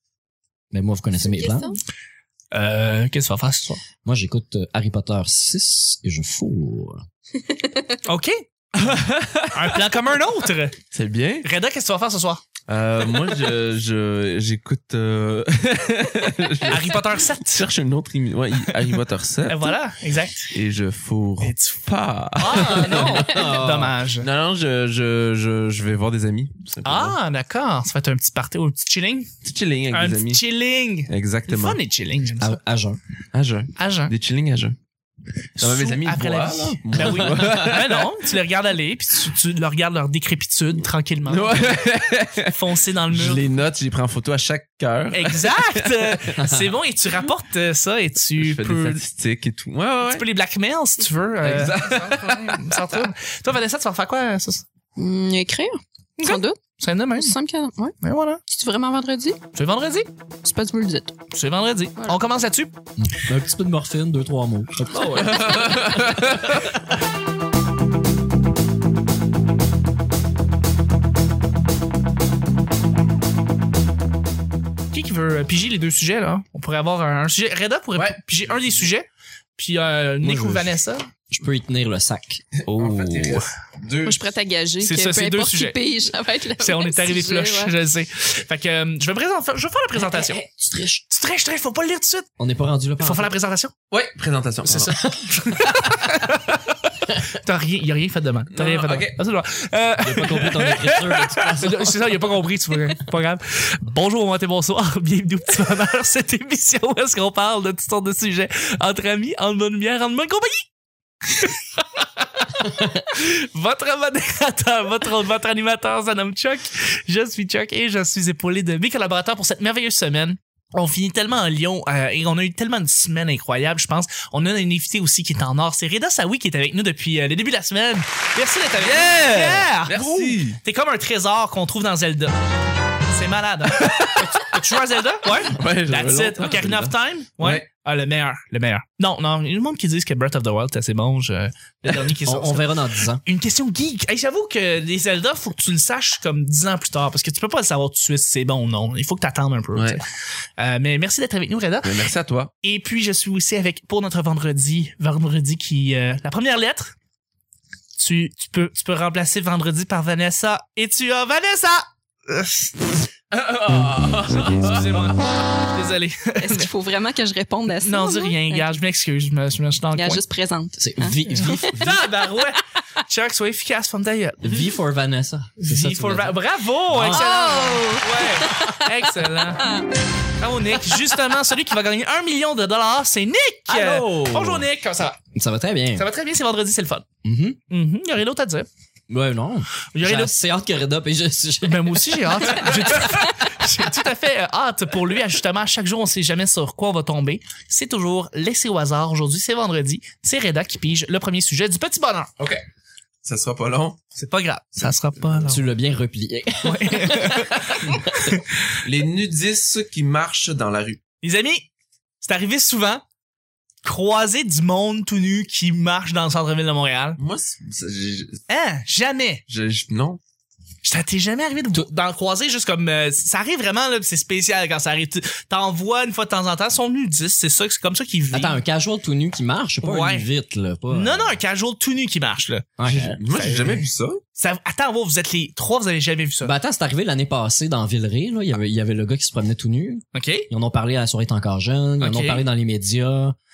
Mais Ben, moi, vous connaissez mes plans. Question. Euh, qu'est-ce qu'on va faire ce soir? Moi, j'écoute euh, Harry Potter 6 et je fourre. OK. un plan comme un autre. C'est bien. Reda, qu'est-ce que tu vas faire ce soir? Euh, moi, je, je, j'écoute, euh, je Harry Potter 7. cherche une autre émission. Ouais, Harry Potter 7. Euh, Voilà, exact. Et je fourre pas. Ah non! Dommage. Non, non, je, je, je, je vais voir des amis. tout simplement. Ah, d'accord. Ça fait un petit party ou un petit chilling. Petit chilling Un avec des petit amis. Ah chilling. Le Exactement. fun est chilling, j'aime À, ça. à jeun. À jeun. À jeun. Des chillings à jeun. Non, mais mes Sous- amis après la voient, vie. Ben là. oui. ben non, tu les regardes aller, puis tu, tu leur regardes leur décrépitude tranquillement, foncer dans le je mur. les note, je les prends en photo à chaque heure. Exact! Euh, C'est bon, et tu rapportes euh, ça et tu Je fais des peux, statistiques et tout. Ouais, ouais, tu ouais. peux les blackmail si tu veux. euh, sans problème, sans trouble. Toi, Vanessa, tu vas faire quoi? Ça, Hmm, écrire. Sans doute. c'est demain. C'est simple qu'à- Ouais. Ben voilà. C'est vraiment vendredi? C'est vendredi. C'est pas du vous le dites. C'est vendredi. Voilà. On commence là-dessus. Un petit peu de morphine, deux, trois mots. Qui qui veut euh, piger les deux sujets, là? On pourrait avoir un, un sujet. Reda pourrait Ouais. piger un des sujets. Puis euh, Moi, Nick je- ou Vanessa. Je peux y tenir le sac. Oh. En fait, il reste deux. Moi, je suis prête à gager C'est que ça, peu c'est importe deux qui sujets. pige, ça va être le C'est- on même est arrivé sujet, flush, ouais. je le sais. Fait que euh, je, vais présenter, je vais faire la présentation. Eh, Ah. eh, tu triches. Tu triches, tu triches, faut pas le lire tout de suite. On n'est pas rendu là. par Faut faire la présentation. Ouais, présentation. C'est pardon. ça. T'as rien, il a rien fait de mal. T'as Non, rien fait de ok. mal. Absolument. Euh, J'ai pas compris ton écriture. de toute façon. C'est ça, il a pas compris, tu vois. Pas grave. Bonjour, bon matin, bonsoir. Bienvenue au Petit Bonheur, cette émission où est-ce qu'on parle de toutes sortes de sujets entre amis, en bonne lumière, en bonne compagnie. votre modérateur, votre, votre animateur, ça nomme Chuck. Je suis Chuck et je suis épaulé de mes collaborateurs pour cette merveilleuse semaine. On finit tellement en Lyon euh, et on a eu tellement de semaines incroyables, je pense. On a un invité aussi qui est en or. C'est Reda Sawi qui est avec nous depuis euh, le début de la semaine. Merci d'être avec nous. Yeah! Merci. T'es comme un trésor qu'on trouve dans Zelda. C'est malade. hein? T'as-tu- T'as-tu joué à Zelda? Ouais. Ouais, j'avais That's it. longtemps, Ocarina of celui-là. Time? Ouais. Ouais. Ah, le meilleur. Le meilleur. Non, non. Il y a du monde qui disent que Breath of the Wild, c'est assez bon. je- Le dernier qui est On, sorti. on verra dans 10 ans. Une question geek. Hey, j'avoue que les Zelda, faut que tu le saches comme 10 ans plus tard parce que tu peux pas le savoir tout de suite si c'est bon ou non. Il faut que t'attendes un peu. Ouais. tu sais. Euh, mais merci d'être avec nous, Reda. Mais Merci à toi. Et puis, je suis aussi avec, pour notre vendredi, vendredi qui, euh, la première lettre, tu, tu peux, tu peux remplacer vendredi par Vanessa et tu as Vanessa! Euh, ah, Excusez-moi. Désolé. Est-ce qu'il faut vraiment que je réponde à ça? Non, dis moi? rien, gars. Je m'excuse. Je me, je me suis dans le Regarde, coin. juste présente. C'est Hein? V, v, Tabarouette! Chuck, sois efficace, femme d'ailleurs. v for Vanessa. C'est ça, V tu for voulais Va- dire. Bravo! Ah. Excellent! Ouais! Excellent! Bravo, Nick. Justement, celui qui va gagner un million de dollars, c'est Nick! Allô? Bonjour, Nick. Comment ça va? Ça va très bien. Ça va très bien, c'est vendredi, c'est le fun. Mhm. Mhm, Il y a rien d'autre à dire. Ouais, non. Il y a rien J'ai d'autre. assez hâte que Reda puis je- je- Ben moi aussi, j'ai hâte. J'ai tout, j'ai tout à fait euh, hâte pour lui. Ah, Justement, chaque jour, on sait jamais sur quoi on va tomber. C'est toujours laissé au hasard. Aujourd'hui, c'est vendredi. C'est Reda qui pige le premier sujet du petit bonheur. Ça sera pas long. C'est pas grave. Ça sera pas long. Tu l'as bien replié. Les nudistes qui marchent dans la rue. Les amis, c'est arrivé souvent. Croiser du monde tout nu qui marche dans le centre-ville de Montréal. Moi, c'est- c'est- j'ai- Hein? Jamais. j'ai- j'ai- non. Ça t'est jamais arrivé de- d'en croiser juste comme euh, ça arrive vraiment là, pis c'est spécial quand ça arrive. Tu- T'en vois une fois de temps en temps, ils sont nudistes, c'est ça, c'est comme ça qu'ils vivent. Attends, un casual tout nu qui marche, c'est pas Ouais. un vite, là. Pas, Non, non, un casual tout nu qui marche, là. Ok. Moi, j'ai jamais vu ça. Ça, attends, wow, vous êtes les trois, vous avez jamais vu ça. Ben attends, c'est arrivé l'année passée dans Villeray, là. Il y avait, il y avait le gars qui se promenait tout nu. OK? Ils en ont parlé à la soirée T'es encore jeune. Ils en Ok. ont parlé dans les médias.